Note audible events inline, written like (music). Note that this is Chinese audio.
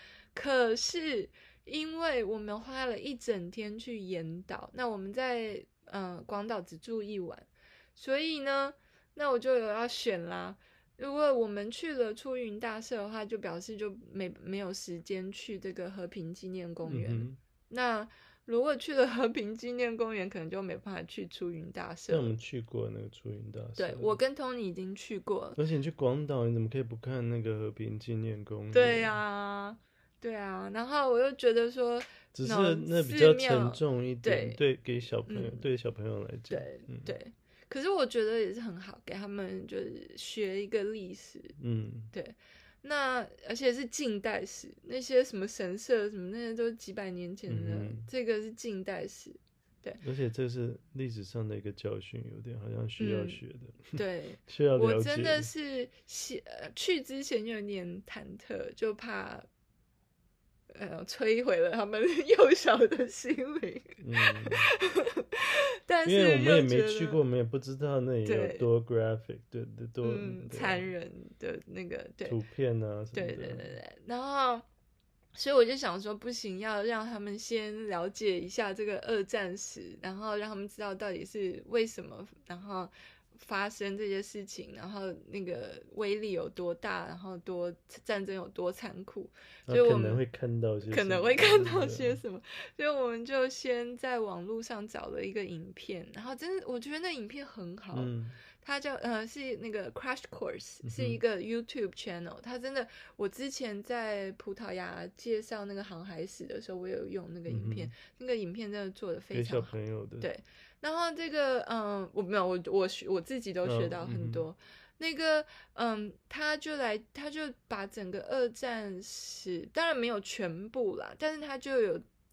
可是。因为我们花了一整天去岩岛，那我们在嗯广岛只住一晚，所以呢，那我就有要选啦。如果我们去了出云大社的话，就表示就没没有时间去这个和平纪念公园。嗯哼，那如果去了和平纪念公园，可能就没办法去出云大像社我了。们去过那个出云大社，嗯对我，跟 Tony 已经去过了。而且你去广岛，你怎么可以不看那个和平纪念公园？对呀、对啊。然后我又觉得说，只是那种那比寺较庙沉重一点，对对，给小朋友，嗯对小朋友来讲，对、嗯，对，可是我觉得也是很好，给他们就是学一个历史，嗯，对，那而且是近代史，那些什么神社什么那些都是几百年前的，嗯哼这个是近代 (laughs) 史。而且这是历史上的一个教训，有点好像需要嗯学的，对需要了我解真的是写呃去之前有点忐忑，就怕呃摧毁了他们 (laughs) 幼小的心灵， (laughs) 嗯，但是因为我又们也觉没得去过，我们也不知道那里有对多 graphic，对对，多嗯对啊残忍的那个对图片啊什么的。对对对对，然后，所以我就想说，不行，要让他们先了解一下这个二战史，然后让他们知道到底是为什么，然后发生这些事情，然后那个威力有多大，然后多战争有多残酷，那所以我可能们会看到些什么，可能会看对到对些什么，所以我们就先在网络上找了一个影片，然后真的我觉得那影片很好，嗯，它叫呃是那个 Crash Course，嗯哼是一个 YouTube channel。它真的，我之前在葡萄牙介绍那个航海史的时候，我有用那个影片，嗯那个影片真的做的非给小常好。朋友的，对然后这个嗯，我没有我我学我自己都学嗯到嗯哼很多。那个嗯，他就来，他就把整个二战史，当然没有全部啦，但是他就有，